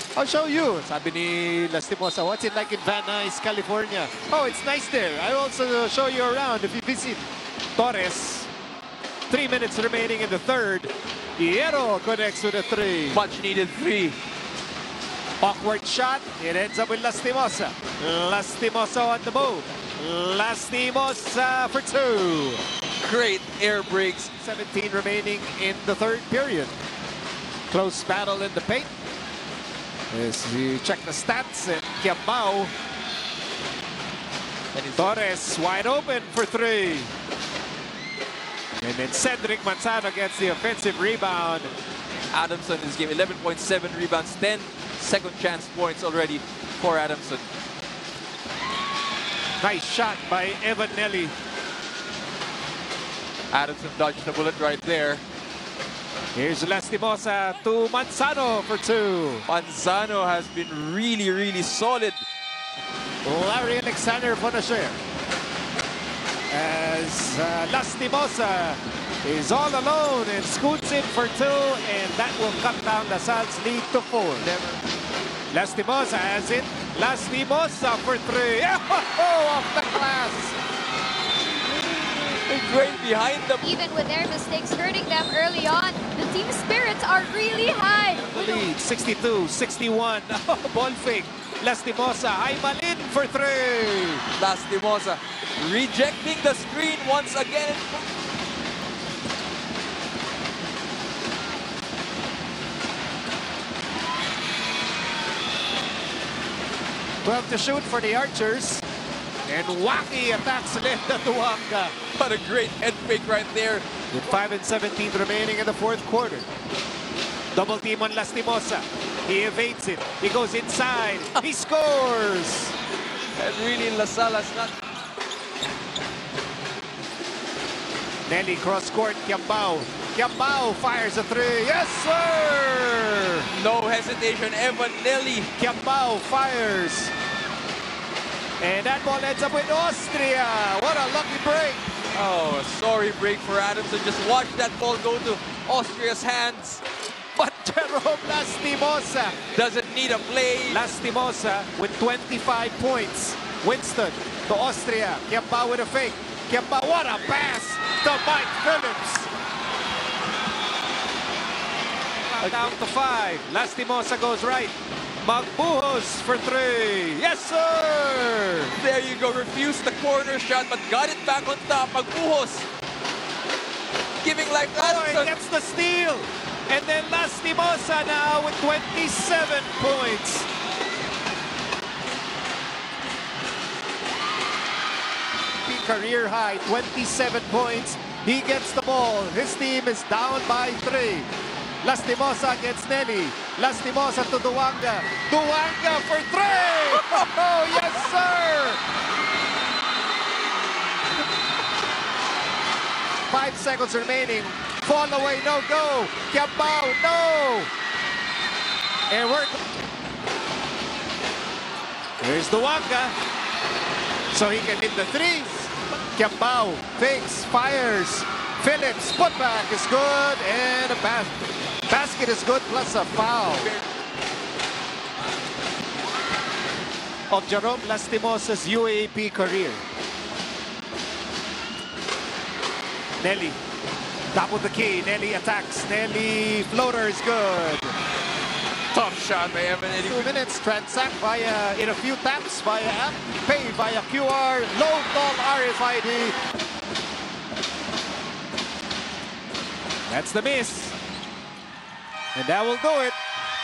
I'll show you. Sabi ni Lastimosa, what's it like in Van Nuys, California? Oh, it's nice there. I'll also show you around if you visit. Torres. Three minutes remaining in the third. Yerro connects with a three. Much needed three. Awkward shot. It ends up with Lastimosa. Lastimosa on the move. Lastimosa for two. Great air breaks. 17 remaining in the third period. Close battle in the paint. As you check the stats, and Quiambao And Torres wide open for three. And then Cedric Manzano gets the offensive rebound. Adamson in this game. 11.7 rebounds, 10 second chance points already for Adamson. Nice shot by Evan Nelle. Adamson dodged the bullet right there. Here's Lastimosa to Manzano for two. Manzano has been really, really solid. Larry Alexander for the share. As uh, Lastimosa is all alone and scoots in for two, and that will cut down Sal's lead to four. Never. Lastimosa has it. Lastimosa for three. Oh, off the glass. Right behind them. Even with their mistakes hurting them early on, the team spirits are really high. The lead, 62, 61. Ball fake. Lastimosa, Aymalin for three. Lastimosa rejecting the screen once again. 12 to shoot for the Archers. And Waki attacks Lenda Douanga. What a great head fake right there. With 5 and 17 remaining in the fourth quarter. Double team on Lastimosa. He evades it. He goes inside. He scores. And really, Lasalla's not Nelle cross court. Quiambao. Quiambao fires a three. Yes, sir. no hesitation. Evan Nelle Quiambao fires. And that ball ends up with Austria. What a lucky break. Oh, sorry break for Adamson. Just watch that ball go to Austria's hands. But Jerome Lastimosa. Doesn't need a play. Lastimosa with 25 points. Winston to Austria. Quiambao with a fake. Quiambao, what a pass to Mike Phillips. Down to five. Lastimosa goes right. Magbuhos for three. Yes, sir. There you go. Refused the corner shot, but got it back on top. Magbuhos giving like Oh, he gets the steal. And then Lastimosa now with 27 points. Career high, 27 points. He gets the ball. His team is down by three. Lastimosa gets Nelle. Lastimosa to Douanga. Douanga for three! Oh, yes, sir! Five seconds remaining. Fall away, no go. Quiambao, no. And we're... Here's Douanga. So he can hit the threes. Quiambao fakes, fires. Phillips, putback is good. And a bas basket is good, plus a foul. Of Jerome Lastimosa's UAAP career. Nelle, top of the key. Nelle attacks. Nelle floater is good. Tough shot by Evan Nelle. Two minutes. Transact via in a few taps via app. Pay via QR. Low call RFID. That's the miss. And that will do it.